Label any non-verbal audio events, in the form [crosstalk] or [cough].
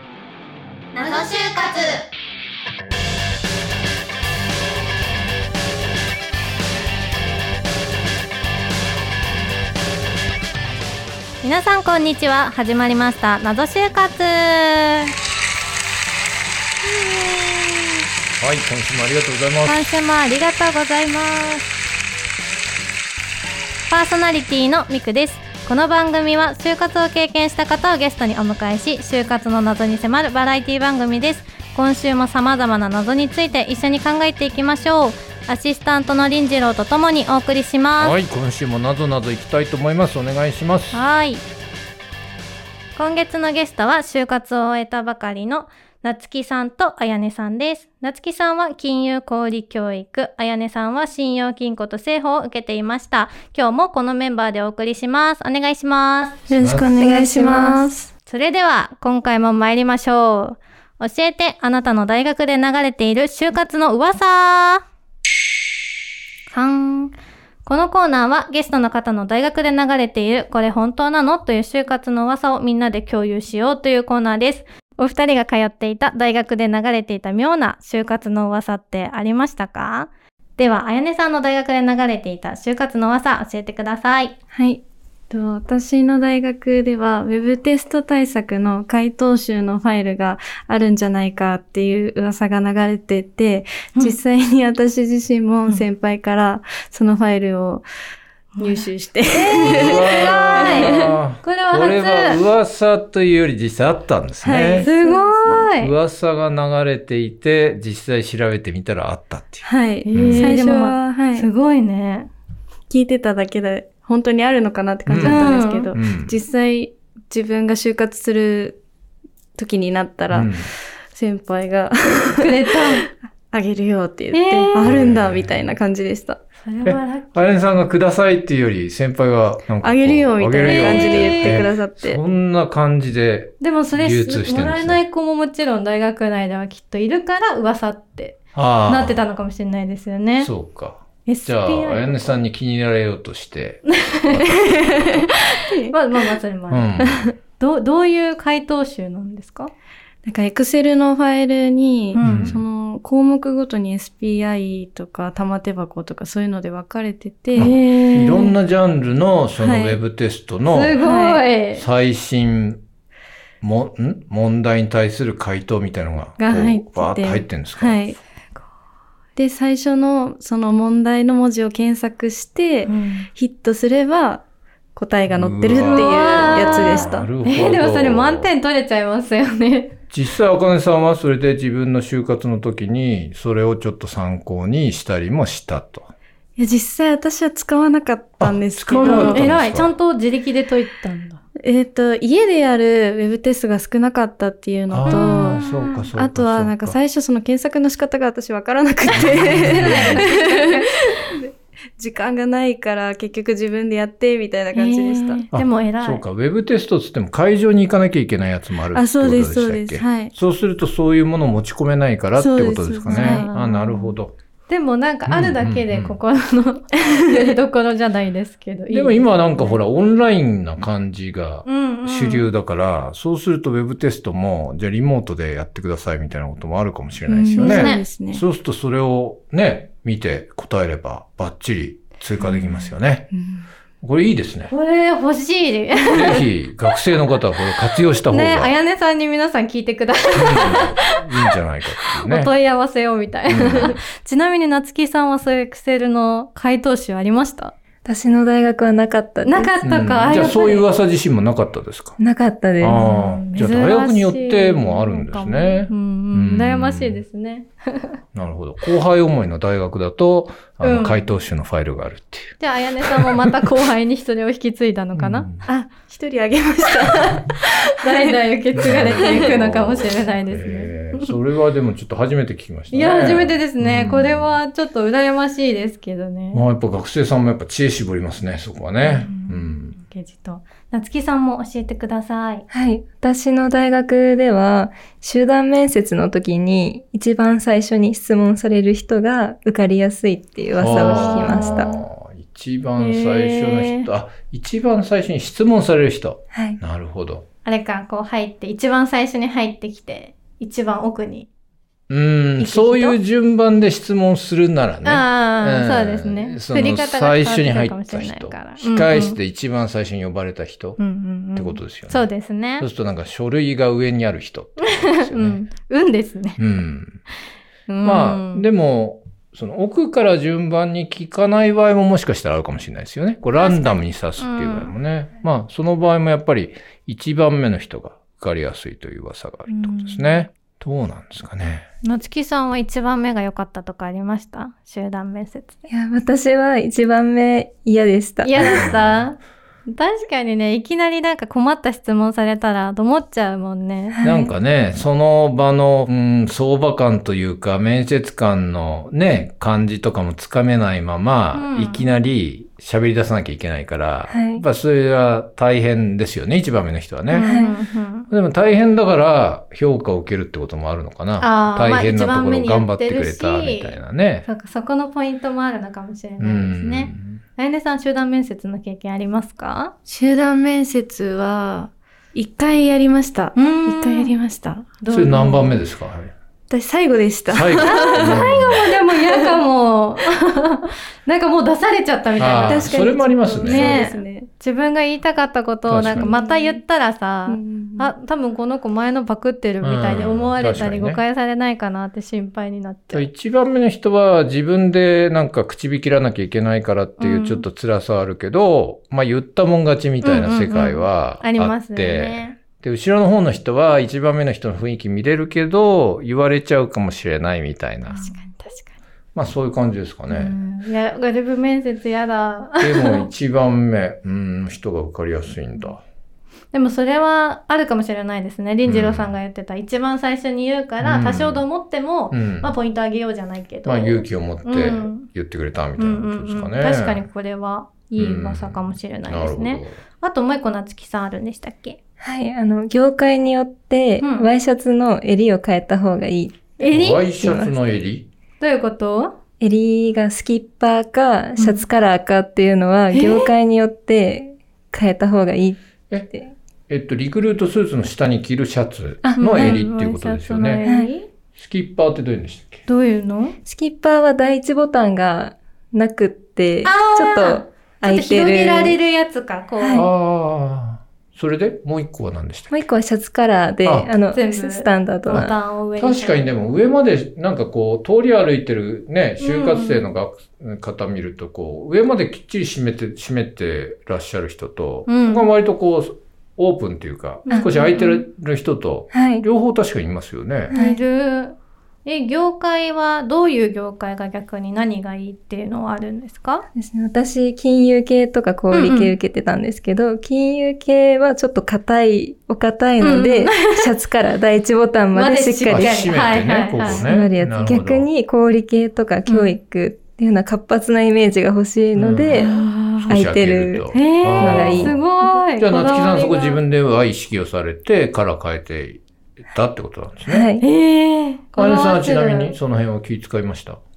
謎就活皆さんこんにちは始まりました謎就活はい、今週もありがとうございます。今週もありがとうございますパーソナリティのみくですこの番組は就活を経験した方をゲストにお迎えし就活の謎に迫るバラエティ番組です今週も様々な謎について一緒に考えていきましょうアシスタントの林次郎とともにお送りしますはい、今週もなぞなぞいきたいと思います。お願いします。ははい。今月のゲストは就活を終えたばかりの夏木さんとあやねさんです。夏木さんは金融小売教育、あやねさんは信用金庫と政法を受けていました。今日もこのメンバーでお送りします。お願いします。よろしくお願いします。それでは今回も参りましょう。教えてあなたの大学で流れている就活の噂はん。このコーナーはゲストの方の大学で流れているこれ本当なのという就活の噂をみんなで共有しようというコーナーです。お二人が通っていた大学で流れていた妙な就活の噂ってありましたかでは、あやねさんの大学で流れていた就活の噂教えてください。はい。と私の大学では、ウェブテスト対策の回答集のファイルがあるんじゃないかっていう噂が流れてて、うん実際に私自身んも先輩からそのファイルを入手して、い。これはこれは初噂というより実際あったんですはね。いすごい噂が流れていて、実際調べてみたらあったっていう。はい。ー最初でもは、はい。すごいね。聞いてただけで、本当にあるのかなって感じだったんですけど、うん実際自分が就活する時になったら、うん先輩が、 [laughs] くれた。あげるよって言って、えーあるんだみたいな感じでした。それはラッキー。あやねさんがくださいっていうより、先輩がなんかこうあげるよみたいな感じで言ってくださっえて。そんな感じで。でもそれ流通してるんですねもらえない子ももちろん大学内ではきっといるから噂ってあーなってたのかもしれないですよね。そうか。じゃ SPI あ、あやねさんに気に入られようとして。まあまあまあそれもあうる、ん。どうどういう回答集なんですかなんかエクセルのファイルにう、んその項目ごとに SPI とか玉手箱とかそういうので分かれてて、いいろんなジャンルの、そのウはいェブテストの、すごい、は最新もん問題に対する回答みたいのががこう入っててバーッと入ってるんですか、はい。で、最初のその問題の文字を検索して、うんヒットすれば答えが載ってるっていうやつでしなた。るほどえーでもそれ満点取れちゃいますよね。実際あかねさんはそれで自分の就活の時にそれをちょっと参考にしたりもしたといや、実際私は使わなかったんですけあど、使わなかったえらい。ちゃんと自力で解いたんだ。えっ、と、家でやるウェブテストが少なかったっていうのと、ああーそうかそうかそうかとはなんか最初その検索の仕方が私わからなくて、時間がないから結局自分でやってみたいな感じでした。えーあでも偉い。そうかウェブテストっつっても会場に行かなきゃいけないやつもあるってあ、ことそうでです、したそうっでけす。はい。そうするとそういうものを持ち込めないからってことですかねそうですそうですはいあなるほどでもなんかあるだけうんうでんうん心の [laughs] よりどころじゃないですけど。いいでも今はなんかほらオンラインな感じがうんうん主流だから、そうするとウェブテストも、じゃあリモートでやってくださいみたいなこともあるかもしれないですようんね。そうですね。そうするとそれをね、見て答えればバッチリ追加できますよね。うんこれいいですね。これ欲しい。ぜひ学生の方はこれ活用した方がね、あうんやねさんに皆さん聞いてください。いいんじゃないかっていうね。 [laughs] お問い合わせをみたいな。ちなみに、夏木さんはそういうエクセルの回答集ありました私の大学はなかったです。なかっうたんか。あじゃあやっぱりそういう噂自身もなかったですかなかったです。ああうん、じゃあ珍しい大学によってもあるんですねう。んう。うんん羨ましいですね。なるほど。後輩思いの大学だと、あうんの、回答集のファイルがあるっていう。じゃあ、あやねさんもまた後輩にそれを引き継いだのかうなんあ、一人あげました。代々受け継がれていくのかもしれないですね。えーそれはでもちょっと初めて聞きましたね。いや、初めてですねう。んこれ。はちょっと羨ましいですけどね。まあやっぱ学生さんもやっぱ知恵絞りますね、そこはね。ううんん。ゲジと。夏木さんも教えてください。はい。私の大学では、集団面接の時に、一番最初に質問される人が受かりやすいっていう噂を聞きました。あー。一一番最初の人、あ、一番最初に質問される人。はい。なるほど。あれか、こう入って、一番最初に入ってきて、一番奥に。ういーいん、人そういう順番で質問するならね。ああ、うそうんですね。そ振りの方が最変わっ初にてく入るっかもしたれない人から。。控室で一番最初に呼ばれた人っうんうんうん。てことですよね。そうですねそう。するとなんか書類が上にある人ってことですようね。ん。運ですね。うん。うまあ、んでも、その奥から順番に聞かない場合ももしかしたらあるかもしれないですよね。こうランダムに指すっていう場合もね。まあ、その場合もやっぱり一番目の人が受かりやすいという噂があるってことですね。どうなんですかね。のつきさんは一番目が良かったとかありました集団面接 [laughs] で。いや、私は一番目嫌でした。嫌だった確かにね、いきなりなんか困った質問されたら、どもっちゃうもんね。なんかね、その場の、うん、相場感というか、面接感のね、感じとかもつかめないまま、うんいきなり喋り出さなきゃいけないから、はいやっぱそれは大変ですよね、一番目の人はうんね。うんうんでも大変だから、評価を受けるってこともあるのかなあ。ー大変なところまあ頑張ってくれた、一番目にみやってるしたいなね。そうか、そこのポイントもあるのかもしれうないですね。ん。あゆねさん、集団面接の経験ありますか [laughs] 集団面接は、一回やりました。うん一回やりました。それ何番目ですか私最後でし [laughs] た。最後。でも嫌 [laughs] かも。なんかもう出されちゃったみたいあな。ー確かにそれもありますね。ねそうですね。自分が言いたかったことをなんかまた言ったらさ、うんあ、多分この子前のパクってるみたいに思われたりうん確かにね誤解されないかなって心配になっちゃう。一番目の人は自分でなんか唇切らなきゃいけないからっていううんちょっと辛さはあるけど、まあ言ったもん勝ちみたいな世界はあありまっすて、よね。で、後ろの方の人は一番目の人の雰囲気見れるけど、言われちゃうかもしれないみたいな。確かに確かまあそういう感じですかに。ね。うんいや、グループ面接やだ。でも一番目、うん、人が受かりやすいんだ。でもそれはあるかもしれないですね。林次郎さんが言ってた、一番最初に言うから、うん多少ど思っても、うん。まあポイントあげようじゃないけど。まあ勇気を持ってうん言ってくれたみたういんなうことんでうすんかね。確かにこれはいい噂かもしれないなでるすほど。ね。あともう一個夏木さんあるんでしたっけはい、あの、業界によって、うんワイシャツの襟を変えた方がいい。襟ワイシャツの襟どういうこと襟がスキッパーか、シャツカラーかっていうのは、業界によって変えた方がいいって。えっと、リクルートスーツの下に着るシャツの襟っていうことですよね。ワイシャツの襟スキッパーってどういうんでしたっけどういうのスキッパーは第一ボタンがなくって、ちあょーっと開いてる。広げられるやつか、こう。はいああ。それでもう一個は何でしたっもう一個はシャツカラーで、ああの、全部スタンダードボな。タンを上けにされて。確かにでも上までなんかこう通り歩いてるね、うん就活生の学方見るとこう上まできっちり締めて、締めてらっしゃる人と、うん僕は割とこうオープンっていうかうん、少し空いてる人と、はい。両方確かにいますよね。はいいる。え、業界は、どういう業界が逆に何がいいっていうのはあるんですかですね。私、金融系とか小売系受けてたんですけど、金融系はちょっと硬い、お硬いので、 [laughs] シャツから第一ボタンまでしっあかまりでしっか締めてね、はいはいここはいね。締まるやつ。なるほど逆、に小売系とか教育っていうのは活発なイメージが欲しいので、あ少し開けると空いえあーがいー、いすごい。じゃあ、夏木さん、そここだわ自りが。分では意識をされて、カラー変えていったってことなんですね。はい。えー、あゆさんはちなみこだわってにる。その辺は気遣いました。